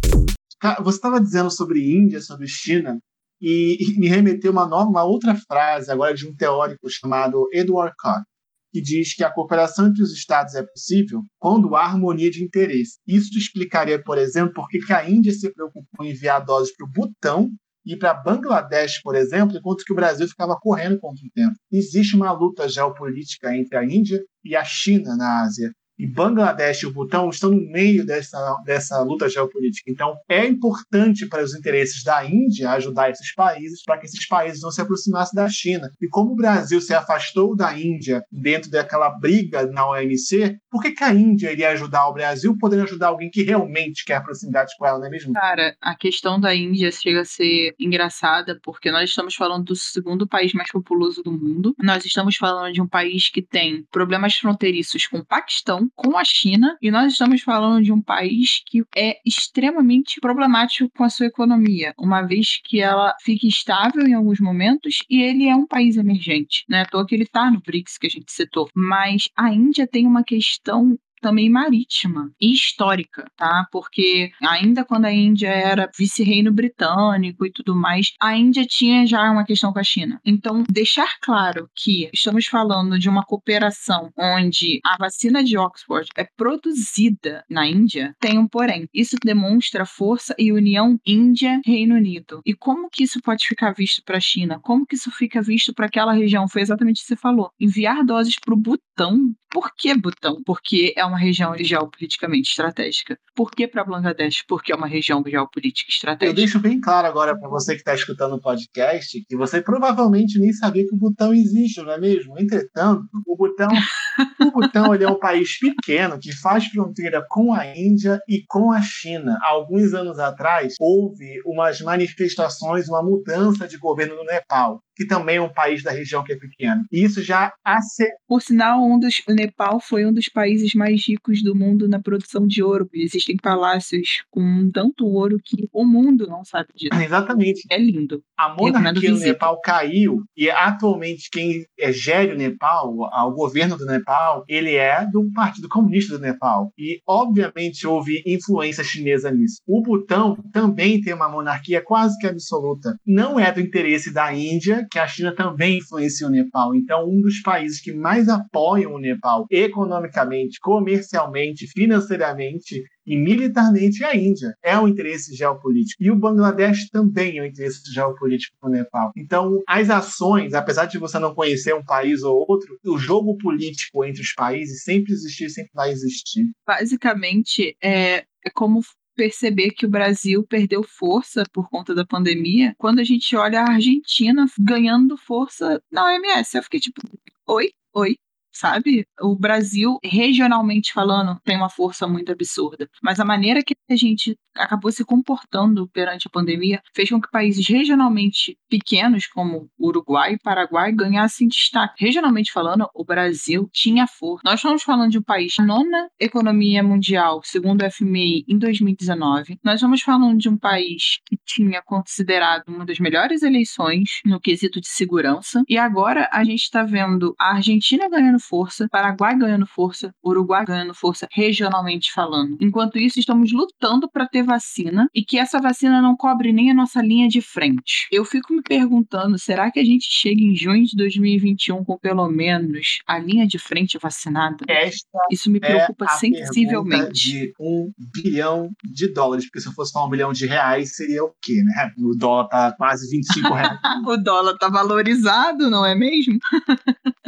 Você estava dizendo sobre Índia, sobre China, e, me remeteu uma nova, uma outra frase agora de um teórico chamado Edward Koch, que diz que a cooperação entre os estados é possível quando há harmonia de interesse. Isso explicaria, por exemplo, por que a Índia se preocupou em enviar doses para o Butão e para Bangladesh, por exemplo, enquanto que o Brasil ficava correndo contra o tempo. Existe uma luta geopolítica entre a Índia e a China na Ásia e Bangladesh e o Butão estão no meio dessa, dessa luta geopolítica. Então, é importante para os interesses da Índia ajudar esses países para que esses países não se aproximassem da China. E como o Brasil se afastou da Índia dentro daquela briga na OMC, por que, que a Índia iria ajudar o Brasil, podendo ajudar alguém que realmente quer proximidade com ela, não é mesmo? Cara, a questão da Índia chega a ser engraçada, porque nós estamos falando do segundo país mais populoso do mundo. Nós estamos falando de um país que tem problemas fronteiriços com o Paquistão, com a China, e nós estamos falando de um país que é extremamente problemático com a sua economia, uma vez que ela fica estável em alguns momentos e ele é um país emergente. Não é à toa que ele está no BRICS que a gente citou. Mas a Índia tem uma questão também marítima e histórica, tá? Porque ainda quando a Índia era vice-reino britânico e tudo mais, a Índia tinha já uma questão com a China. Então, deixar claro que estamos falando de uma cooperação onde a vacina de Oxford é produzida na Índia, tem um porém. Isso demonstra força e união Índia-Reino Unido. E como que isso pode ficar visto para a China? Como que isso fica visto para aquela região? Foi exatamente o que você falou. Enviar doses para o Butão. Por que Butão? Porque é uma uma região geopoliticamente estratégica. Por que para Bangladesh? Porque é uma região geopolítica estratégica. Eu deixo bem claro agora para você que está escutando o podcast que você provavelmente nem sabia que o Butão existe, não é mesmo? Entretanto, o Butão, o Butão ele é um país pequeno que faz fronteira com a Índia e com a China. Há alguns anos atrás, houve umas manifestações, uma mudança de governo no Nepal que também é um país da região que é pequeno. E isso já ace... Por sinal, um dos, o Nepal foi um dos países mais ricos do mundo na produção de ouro. Existem palácios com tanto ouro que o mundo não sabe disso. Exatamente. É lindo. A monarquia do Nepal caiu e atualmente quem é, gere o Nepal, o governo do Nepal, Nepal, ele é do Partido Comunista do Nepal. E, obviamente, houve influência chinesa nisso. O Butão também tem uma monarquia quase que absoluta. Não é do interesse da Índia, que a China também influencia o Nepal. Então, um dos países que mais apoiam o Nepal economicamente, comercialmente, financeiramente e militarmente a Índia. É um interesse geopolítico. E o Bangladesh também é um interesse geopolítico para o Nepal. Então, as ações, apesar de você não conhecer um país ou outro, o jogo político entre os países sempre existiu sempre vai existir. Basicamente, é, é como perceber que o Brasil perdeu força por conta da pandemia quando a gente olha a Argentina ganhando força na OMS. Eu fiquei tipo, oi, oi, sabe? O Brasil, regionalmente falando, tem uma força muito absurda. Mas a maneira que a gente acabou se comportando perante a pandemia fez com que países regionalmente pequenos, como Uruguai e Paraguai, ganhassem destaque. Regionalmente falando, o Brasil tinha força. Nós estamos falando de um país, a nona economia mundial, segundo o FMI, em 2019. Nós estamos falando de um país que tinha considerado uma das melhores eleições no quesito de segurança. E agora a gente está vendo a Argentina ganhando força, Paraguai ganhando força, Uruguai ganhando força, regionalmente falando. Enquanto isso, estamos lutando para ter vacina e que essa vacina não cobre nem a nossa linha de frente. Eu fico me perguntando, será que a gente chega em junho de 2021 com pelo menos a linha de frente vacinada? Esta isso me preocupa é sensivelmente. De um bilhão de dólares, porque se fosse só um bilhão de reais, seria o quê, né? O dólar tá quase 25 reais. o dólar tá valorizado, não é mesmo?